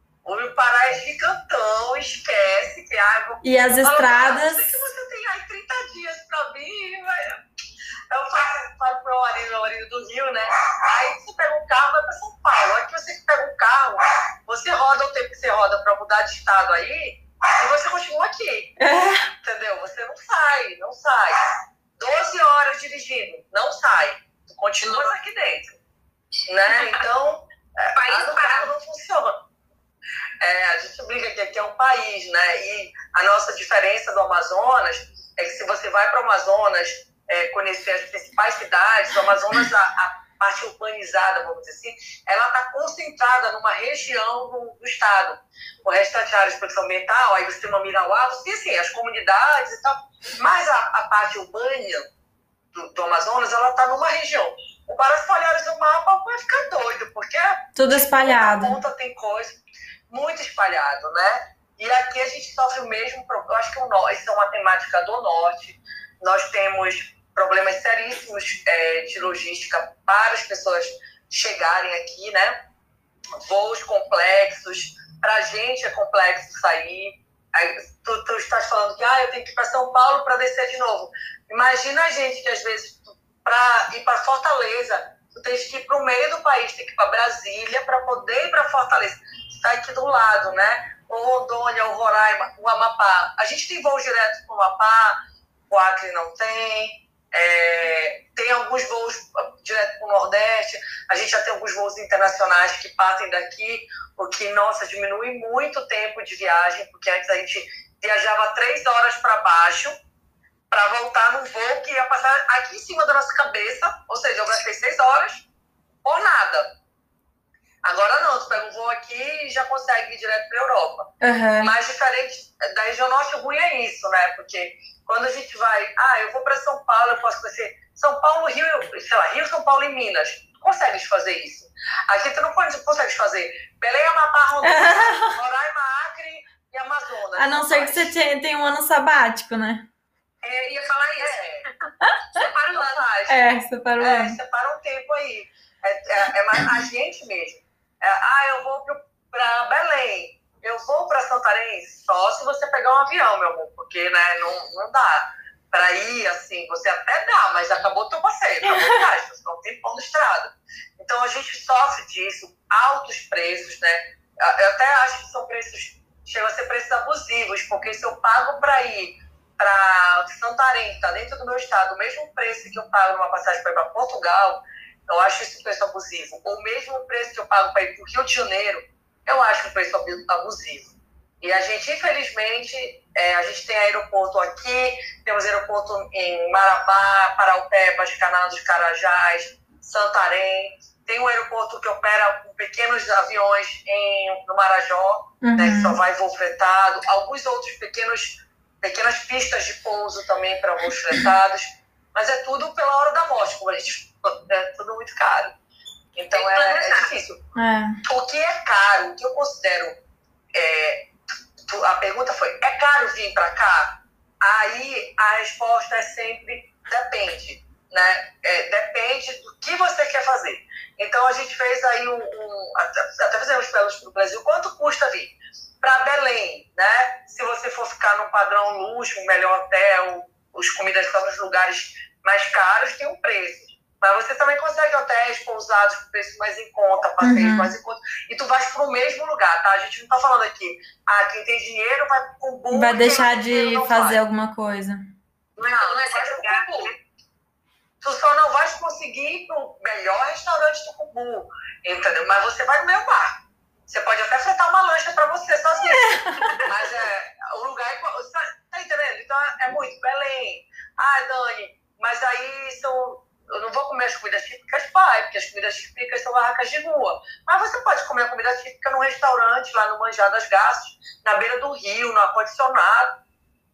O Pará é gigantão, esquece que ah, vou... E as estradas. que você tem aí 30 dias pra vir, velho. Eu falo, falo pro marido, meu marido do Rio, né? Aí você pega um carro, vai pra São Paulo. Aí que você pega um carro, você roda o tempo que você roda pra mudar de estado aí, e você continua aqui. É. Entendeu? Você não sai, não sai. 12 horas dirigindo, não sai. Tu continua aqui dentro. Né? Então, é, país parado não funciona. É, a gente briga que aqui é um país, né? E a nossa diferença do Amazonas é que se você vai para o Amazonas é, conhecer as principais cidades, o Amazonas, a, a parte urbanizada, vamos dizer assim, ela está concentrada numa região do, do, estado. O restante áreas de proteção ambiental, aí você tem uma Mirauá, você tem assim, as comunidades e tal, mas a, a parte urbana do, do Amazonas, ela está numa região. O Pará, se olhares no mapa, vai ficar doido, porque... Tudo espalhado. ponta tem coisa muito espalhado, né? E aqui a gente sofre o mesmo problema. Eu acho que o, isso é uma temática do norte. Nós temos problemas seríssimos é, de logística para as pessoas chegarem aqui, né? Voos complexos, para a gente é complexo sair. Aí, tu, tu estás falando que ah, eu tenho que ir para São Paulo para descer de novo. Imagina a gente que às vezes para ir para Fortaleza, tu tens que ir para o meio do país, tem que ir para Brasília para poder ir para Fortaleza. Está aqui do lado, né? O Rondônia, o Roraima, o Amapá. A gente tem voo direto para o Amapá, o Acre não tem. É, tem alguns voos direto para o Nordeste, a gente já tem alguns voos internacionais que partem daqui, o que, nossa, diminui muito o tempo de viagem, porque antes a gente viajava três horas para baixo para voltar num voo que ia passar aqui em cima da nossa cabeça, ou seja, eu gastei seis horas por nada. Agora não, tu pega um voo aqui e já consegue ir direto para Europa. Uhum. Mas diferente da região norte, o ruim é isso, né? Porque quando a gente vai, ah, eu vou para São Paulo, eu posso conhecer São Paulo, Rio, sei lá, Rio, São Paulo e Minas. Tu consegues fazer isso. Aqui tu não consegues fazer Belém, Amapá, Rondônia, Roraima, Acre e Amazonas. A não ser que você tenha, tenha um ano sabático, né? É, ia falar isso. É, Separa o não ano. faz. É, separou. É, separa um tempo aí. É, é, é mais a gente mesmo. É, ah, eu vou para Belém. Eu vou para Santarém só se você pegar um avião, meu amor, porque né, não, não dá. Para ir, assim, você até dá, mas acabou o teu passeio, acabou o gasto, você não tem pão na estrada. Então a gente sofre disso, altos preços, né? Eu até acho que são preços, chegam a ser preços abusivos, porque se eu pago para ir para Santarém, que está dentro do meu estado, o mesmo preço que eu pago numa passagem para Portugal, eu acho isso um preço abusivo. Ou mesmo o preço que eu pago para ir para o Rio de Janeiro, eu acho um preço abusivo. E a gente, infelizmente, é, a gente tem aeroporto aqui, temos aeroporto em Marabá, Paraupebas, Canal dos Carajás, Santarém. Tem um aeroporto que opera com pequenos aviões em, no Marajó, Uhum. né, que só vai voo fretado. Alguns outros pequenos, pequenas pistas de pouso também para voos fretados. Mas é tudo pela hora da morte, como a gente falou, é tudo muito caro. Então é, é difícil. É. O que é caro, o que eu considero. é, tu- a pergunta foi: é caro vir para cá? Aí a resposta é sempre depende. Né? É, depende do que você quer fazer. Então a gente fez aí um. um até, até fizemos pelos para o Brasil. Quanto custa vir? Para Belém, né? Se você for ficar num padrão luxo, um melhor hotel, os comidas estão nos lugares mais caros, tem um preço. Mas você também consegue hotéis pousados com preço mais em conta, passeios Uhum. mais em conta. E tu vais para o mesmo lugar, tá? A gente não tá falando aqui, ah, quem tem dinheiro vai com o Google. Vai deixar de fazer vai. alguma coisa. Não é, Não, não é vai pro segregar, Cubu. né? Tu só não vais conseguir ir pro melhor restaurante do Cubu, entendeu? Mas você vai no meu bar. Você pode até fretar uma lancha para você sozinho. Mas é, o lugar é. Tá, tá entendendo? Então é muito. Belém. Ah, Dani, mas aí são. Eu não vou comer as comidas típicas, pai, porque as comidas típicas são barracas de rua. Mas você pode comer a comida típica num restaurante, lá no Manjar das Garças, na beira do rio, no ar-condicionado.